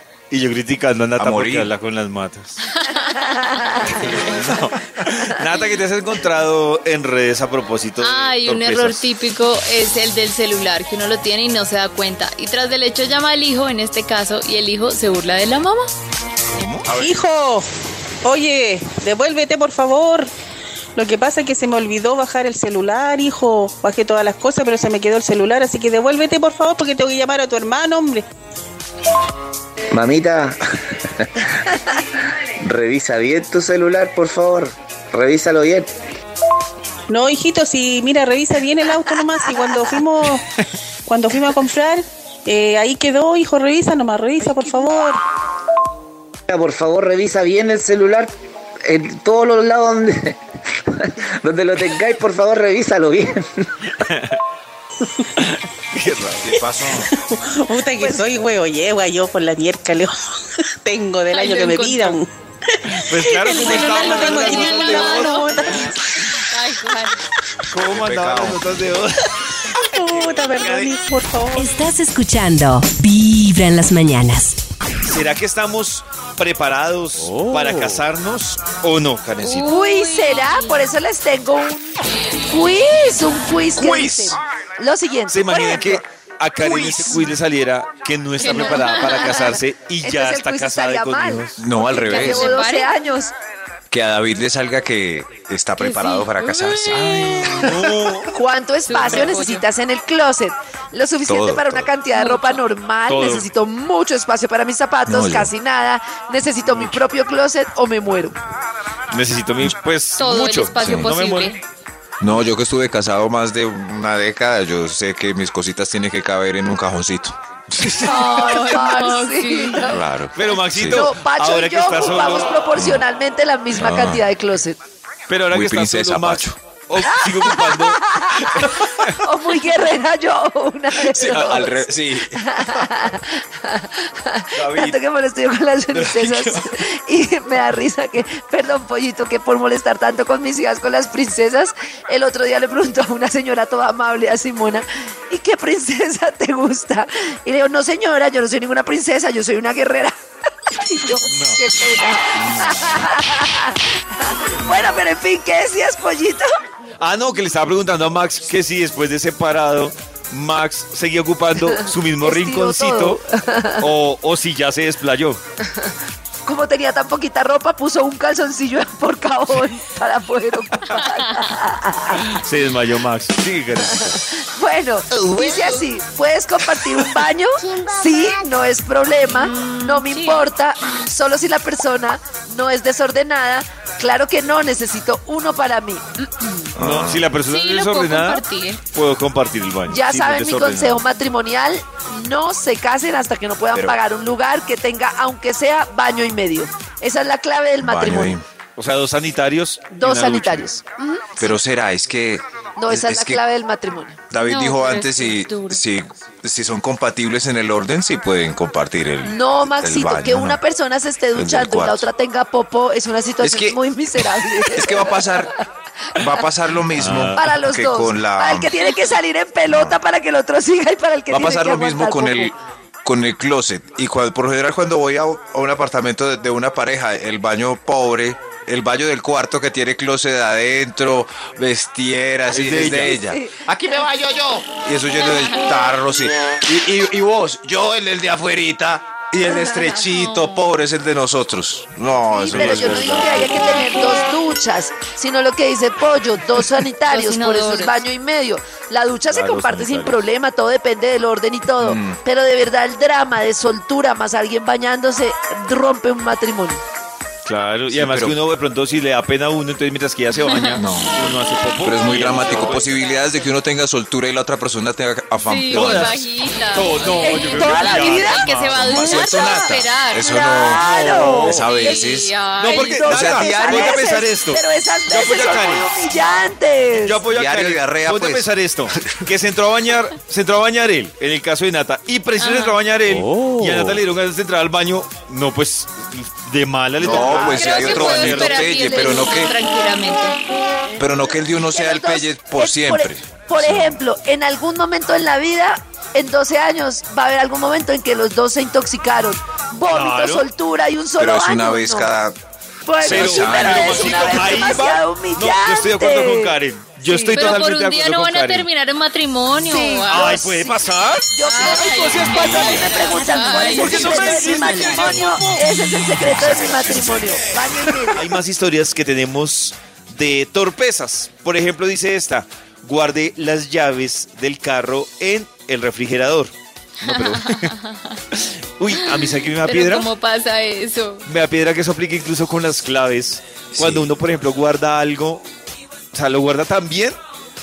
Y yo criticando a Nata A porque habla con las matas. No. Nata, que te has encontrado en redes a propósito de Ay, un torpezas? error típico es el del celular, que uno lo tiene y no se da cuenta. Y tras del hecho llama al hijo, en este caso, y el hijo se burla de la mamá. Hijo, oye, devuélvete por favor. Lo que pasa es que se me olvidó bajar el celular, hijo. Bajé todas las cosas, pero se me quedó el celular, así que devuélvete por favor porque tengo que llamar a tu hermano, hombre. Mamita, revisa bien tu celular, por favor. Revísalo bien. No, hijito, si mira, revisa bien el auto nomás y cuando fuimos cuando fuimos a comprar, eh, ahí quedó, hijo, revisa nomás, revisa por favor. Mira, Por favor, revisa bien el celular en todos los lados donde, donde lo tengáis, por favor, revísalo bien. Qué raro, ¿Qué pasó? Puta que soy huevo, yegua, yo por la miércoles tengo del año que me encontró. pidan. Pues claro, El ¿cómo celular lo tengo aquí en la mano. Ay, Juan. ¿Cómo pecado. las notas de voz? Puta, perdón, por favor. Estás escuchando Vibra en las mañanas. ¿Será que estamos preparados para casarnos o no, Karencita? Uy, ¿será? Por eso les tengo un quiz, un quiz que Quiz. lo siguiente. ¿Se imaginan que a Karen quiz. este quiz le saliera que no está preparada para casarse y Entonces ya está casada y con mal. hijos? No, al Ya revés. llevo ¿Se 12 pare? años. Que a David le salga que está preparado sí. para casarse. No. ¿Cuánto espacio necesitas en el closet? Lo suficiente Todo, para una cantidad de ropa normal. Todo. Necesito mucho espacio para mis zapatos, No, casi nada. Necesito mi propio closet o me muero. Necesito mi, pues, Todo mucho. el espacio Sí. No me posible. muero. No, yo que estuve casado más de una década, yo sé que mis cositas tienen que caber en un cajoncito. Ay, no, Maxito. Claro. Pero Maxito, No, Pacho ahora y que yo está ocupamos solo, proporcionalmente la misma Ah. cantidad de closet. pero ahora Muy que está princesa, solo Pacho. O sigo ocupando O muy guerrera yo, una Sí, dos. al re- sí. Tanto que molesto yo con las princesas y me da risa que, perdón pollito, que por molestar tanto con mis hijas con las princesas, el otro día le preguntó a una señora toda amable a Simona, ¿y qué princesa te gusta? Y le digo, no señora, yo no soy ninguna princesa, yo soy una guerrera. Y yo, qué pena. bueno, pero en fin, ¿qué decías, pollito? Ah, no, que le estaba preguntando a Max que si después de separado Max seguía ocupando su mismo rinconcito o, o si ya se desplayó. Como tenía tan poquita ropa, puso un calzoncillo por cajón para poder ocupar. Se desmayó Max. Sí. Bueno, dice así, ¿puedes compartir un baño? Sí, no es problema, no me importa, solo si la persona no es desordenada. Claro que no, necesito uno para mí. No, si la persona Sí, es lo puedo desordenada, compartir. puedo compartir el baño. Ya Sí, no es saben mi consejo matrimonial, no se casen hasta que no puedan Pero- pagar un lugar que tenga, aunque sea, baño y medio. Esa es la clave del Baño matrimonio. y- O sea, dos sanitarios. y Dos una sanitarios. Pero será, es que. No, esa es, la que clave del matrimonio. David No, dijo pero antes es que si, es duro. si, si son compatibles en el orden, sí pueden compartir el. No, el Maxito, baño, que ¿no? una persona se esté duchando y la otra tenga popo es una situación que- muy miserable. Es que va a pasar, va a pasar lo mismo Para los que dos. con la Para el que tiene que salir en pelota para que el otro siga y para el que va a pasar lo mismo con el con el closet y cuando, por lo general cuando voy a, a un apartamento de, de una pareja el baño pobre el baño del cuarto que tiene closet adentro vestieras y Es de es de ella. aquí me baño yo y eso lleno de tarros y, y, y- y vos yo el, el de afuerita y el estrechito pobre es el de nosotros no Sí, eso pero no es yo no digo que haya que tener dos duchas, sino lo que dice Pollo, dos sanitarios, Dos por eso es baño y medio. La ducha se comparte sin problema, todo depende del orden y todo. Mm. Pero de verdad el drama de soltura más alguien bañándose rompe un matrimonio. Claro, y Sí, además pero- que uno de pronto si le da pena a uno, entonces mientras que ella se baña, uno hace popo. pero es muy dramático posibilidades de que uno tenga soltura y la otra persona tenga afán Sí, bañar. bajita. No, no, yo creo ¿Toda que la ya- vida? El que se va a ¿No esperar. Eso Claro. no, es a veces. No, porque- o sea, diario, voy a pensar esto. Pero esas Yo veces apoyo a son muy humillantes. Yo apoyo a Diario Karen. diarrea, Ponte a pues. pensar esto, que se entró a bañar, se entró a bañar él, en el caso de Nata, y preciso se entró a bañar él, Oh. y a Nata le dieron ganas de entrar al baño, no, pues, de mala le No, pues, si hay otro pelle, 10 pero no que- Tranquilamente. Pero no que el de uno sea el pelle por siempre. Por, ejemplo, en algún momento en la vida, en 12 años, va a haber algún momento en que los dos se intoxicaron. Vómito, Claro. soltura y un solo Pero es una vez no. cada. Bueno, Pero, sí, pero pero, es Maxito, una vez ahí va. demasiado No, yo estoy de acuerdo con Karen. Yo estoy Pero por totalmente un día no van a terminar en matrimonio. Sí. Ay, ¿puede pasar? Yo creo que cuando a mí me preguntan cuál es ¿por el qué no secreto me de mi matrimonio, ese es el secreto de mi matrimonio. Hay más historias que tenemos de torpezas. Por ejemplo, dice esta, guarde las llaves del carro en el refrigerador. No, pero... Uy, a mí, ¿sabe qué me da piedra? ¿cómo pasa eso? Me da piedra que eso aplique incluso con las claves. Cuando uno, por ejemplo, guarda algo, o sea, lo guarda tan bien